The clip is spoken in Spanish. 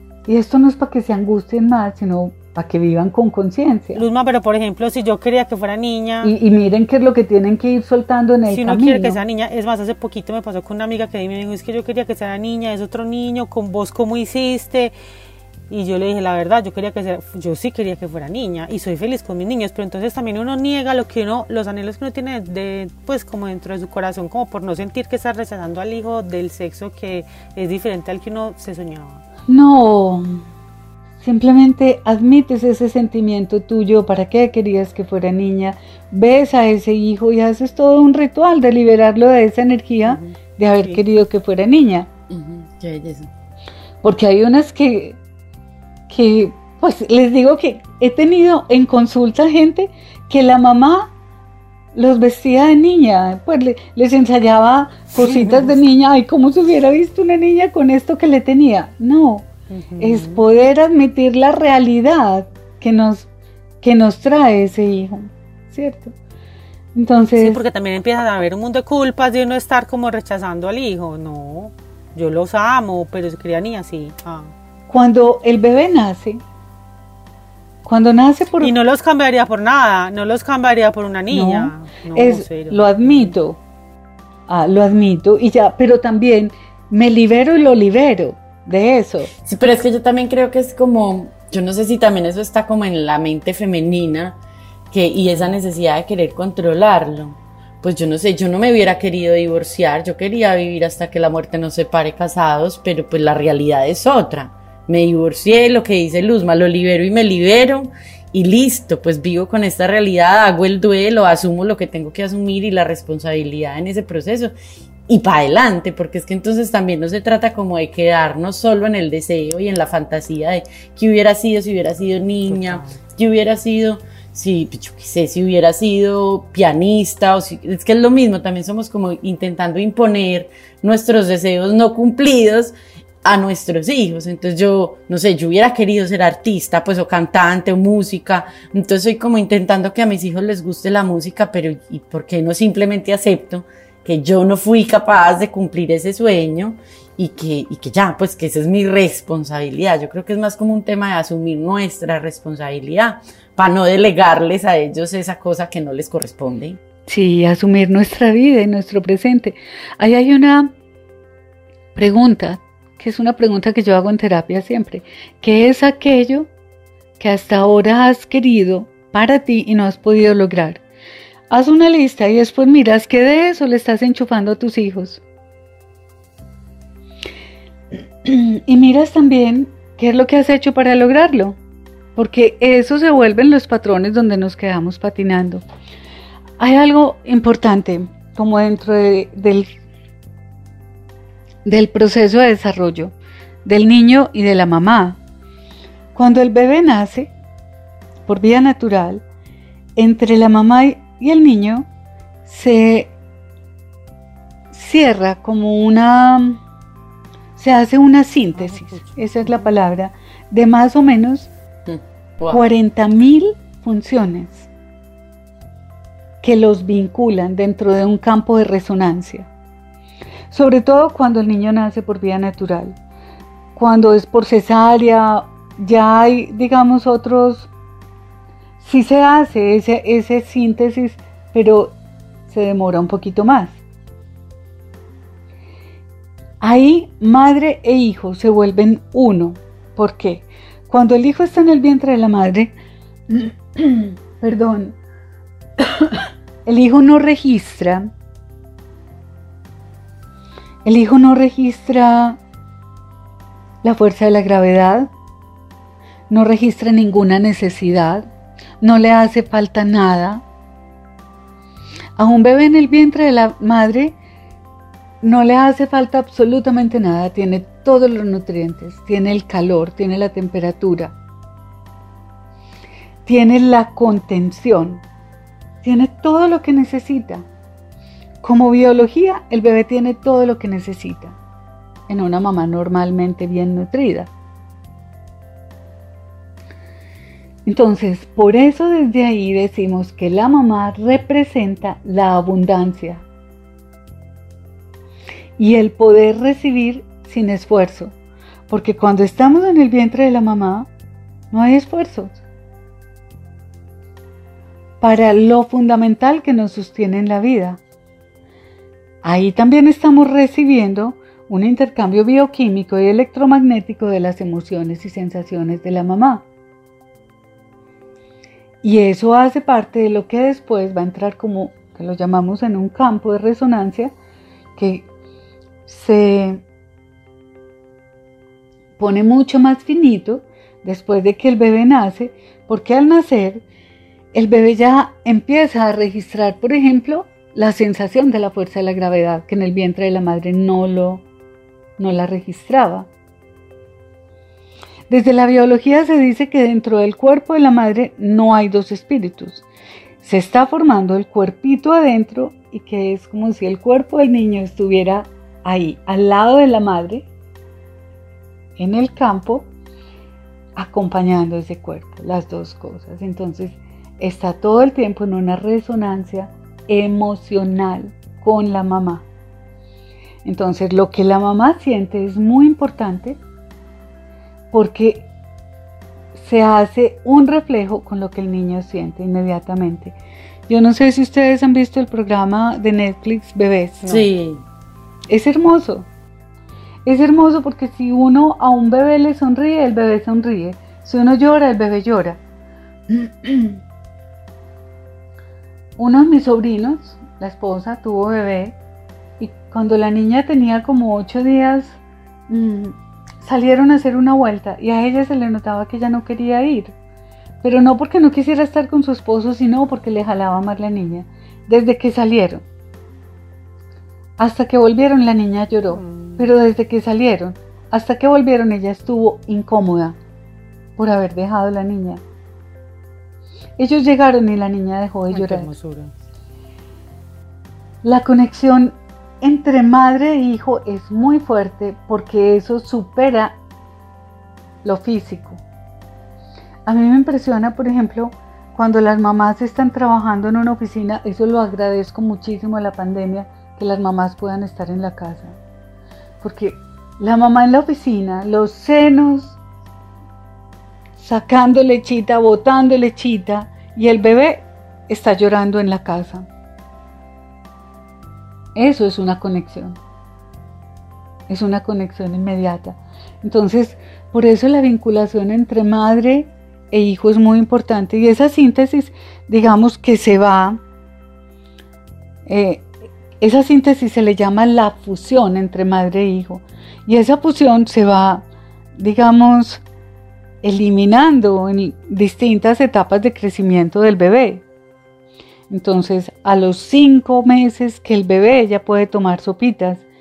y esto no es para que se angustien más, sino para que vivan con conciencia. Luzma, pero por ejemplo, si yo quería que fuera niña... Y, miren qué es lo que tienen que ir soltando en el Si uno quiere que sea niña, es más, hace poquito me pasó con una amiga que me dijo, es que yo quería que sea niña, es otro niño, con vos cómo hiciste... Y yo le dije la verdad, yo quería que sea, yo sí quería que fuera niña y soy feliz con mis niños, pero entonces también uno niega lo que uno, los anhelos que uno tiene de, pues como dentro de su corazón, como por no sentir que está rechazando al hijo del sexo que es diferente al que uno se soñaba. No, simplemente admites ese sentimiento tuyo, ¿para qué querías que fuera niña? Ves a ese hijo y haces todo un ritual de liberarlo de esa energía de haber querido que fuera niña. Porque hay unas que que pues les digo que he tenido en consulta gente que la mamá los vestía de niña, pues les ensayaba cositas de niña, ay, como si hubiera visto una niña con esto que le tenía. No, es poder admitir la realidad que nos, que nos trae ese hijo, ¿cierto? Entonces... Sí, porque también empieza a haber un mundo de culpas de uno estar como rechazando al hijo. No, yo los amo, pero se quería niña, sí. Ah. Cuando el bebé nace, cuando nace por... Y no los cambiaría por nada, no los cambiaría por una niña. No, es, lo admito, ah, lo admito, y ya, pero también me libero y lo libero de eso. Sí, pero es que yo también creo que es como, yo no sé si también eso está como en la mente femenina, que, y esa necesidad de querer controlarlo. Pues yo no sé, yo no me hubiera querido divorciar, yo quería vivir hasta que la muerte nos separe casados, pero pues la realidad es otra me divorcié, lo que dice Luzma, lo libero y me libero y listo, pues vivo con esta realidad, hago el duelo, asumo lo que tengo que asumir y la responsabilidad en ese proceso y para adelante, porque es que entonces también no se trata como de quedarnos solo en el deseo y en la fantasía de que hubiera sido si hubiera sido niña, que hubiera sido si, yo qué sé, si hubiera sido pianista o si, es que es lo mismo, también somos como intentando imponer nuestros deseos no cumplidos a nuestros hijos. Entonces yo, no sé, yo hubiera querido ser artista, pues o cantante o música. Entonces soy como intentando que a mis hijos les guste la música, pero ¿y por qué no simplemente acepto que yo no fui capaz de cumplir ese sueño y que, y que ya, pues que esa es mi responsabilidad. Yo creo que es más como un tema de asumir nuestra responsabilidad para no delegarles a ellos esa cosa que no les corresponde. Sí, asumir nuestra vida y nuestro presente. Ahí hay una pregunta que es una pregunta que yo hago en terapia siempre. ¿Qué es aquello que hasta ahora has querido para ti y no has podido lograr? Haz una lista y después miras qué de eso le estás enchufando a tus hijos. Y miras también qué es lo que has hecho para lograrlo, porque eso se vuelven los patrones donde nos quedamos patinando. Hay algo importante, como dentro del del proceso de desarrollo del niño y de la mamá. Cuando el bebé nace, por vía natural, entre la mamá y el niño se cierra como una, se hace una síntesis, esa es la palabra, de más o menos 40 mil funciones que los vinculan dentro de un campo de resonancia. Sobre todo cuando el niño nace por vía natural. Cuando es por cesárea, ya hay, digamos, otros, sí se hace ese, ese síntesis, pero se demora un poquito más. Ahí madre e hijo se vuelven uno. ¿Por qué? Cuando el hijo está en el vientre de la madre, perdón, el hijo no registra el hijo no registra la fuerza de la gravedad, no registra ninguna necesidad, no le hace falta nada. A un bebé en el vientre de la madre no le hace falta absolutamente nada, tiene todos los nutrientes, tiene el calor, tiene la temperatura, tiene la contención, tiene todo lo que necesita. Como biología, el bebé tiene todo lo que necesita en una mamá normalmente bien nutrida. Entonces, por eso desde ahí decimos que la mamá representa la abundancia y el poder recibir sin esfuerzo. Porque cuando estamos en el vientre de la mamá, no hay esfuerzos. para lo fundamental que nos sostiene en la vida. Ahí también estamos recibiendo un intercambio bioquímico y electromagnético de las emociones y sensaciones de la mamá. Y eso hace parte de lo que después va a entrar como, que lo llamamos en un campo de resonancia, que se pone mucho más finito después de que el bebé nace, porque al nacer el bebé ya empieza a registrar, por ejemplo, la sensación de la fuerza de la gravedad, que en el vientre de la madre no, lo, no la registraba. Desde la biología se dice que dentro del cuerpo de la madre no hay dos espíritus. Se está formando el cuerpito adentro y que es como si el cuerpo del niño estuviera ahí, al lado de la madre, en el campo, acompañando ese cuerpo, las dos cosas. Entonces está todo el tiempo en una resonancia emocional con la mamá. Entonces lo que la mamá siente es muy importante porque se hace un reflejo con lo que el niño siente inmediatamente. Yo no sé si ustedes han visto el programa de Netflix Bebés. Sí. Es hermoso. Es hermoso porque si uno a un bebé le sonríe, el bebé sonríe. Si uno llora, el bebé llora. Uno de mis sobrinos, la esposa, tuvo bebé y cuando la niña tenía como ocho días, mm, salieron a hacer una vuelta y a ella se le notaba que ella no quería ir. Pero no porque no quisiera estar con su esposo, sino porque le jalaba más la niña. Desde que salieron. Hasta que volvieron la niña lloró. Mm. Pero desde que salieron, hasta que volvieron ella estuvo incómoda por haber dejado la niña. Ellos llegaron y la niña dejó de llorar. La conexión entre madre e hijo es muy fuerte porque eso supera lo físico. A mí me impresiona, por ejemplo, cuando las mamás están trabajando en una oficina, eso lo agradezco muchísimo a la pandemia, que las mamás puedan estar en la casa. Porque la mamá en la oficina, los senos, sacando lechita, botando lechita, y el bebé está llorando en la casa. Eso es una conexión. Es una conexión inmediata. Entonces, por eso la vinculación entre madre e hijo es muy importante. Y esa síntesis, digamos que se va, eh, esa síntesis se le llama la fusión entre madre e hijo. Y esa fusión se va, digamos, eliminando en distintas etapas de crecimiento del bebé. Entonces, a los cinco meses que el bebé ya puede tomar sopitas,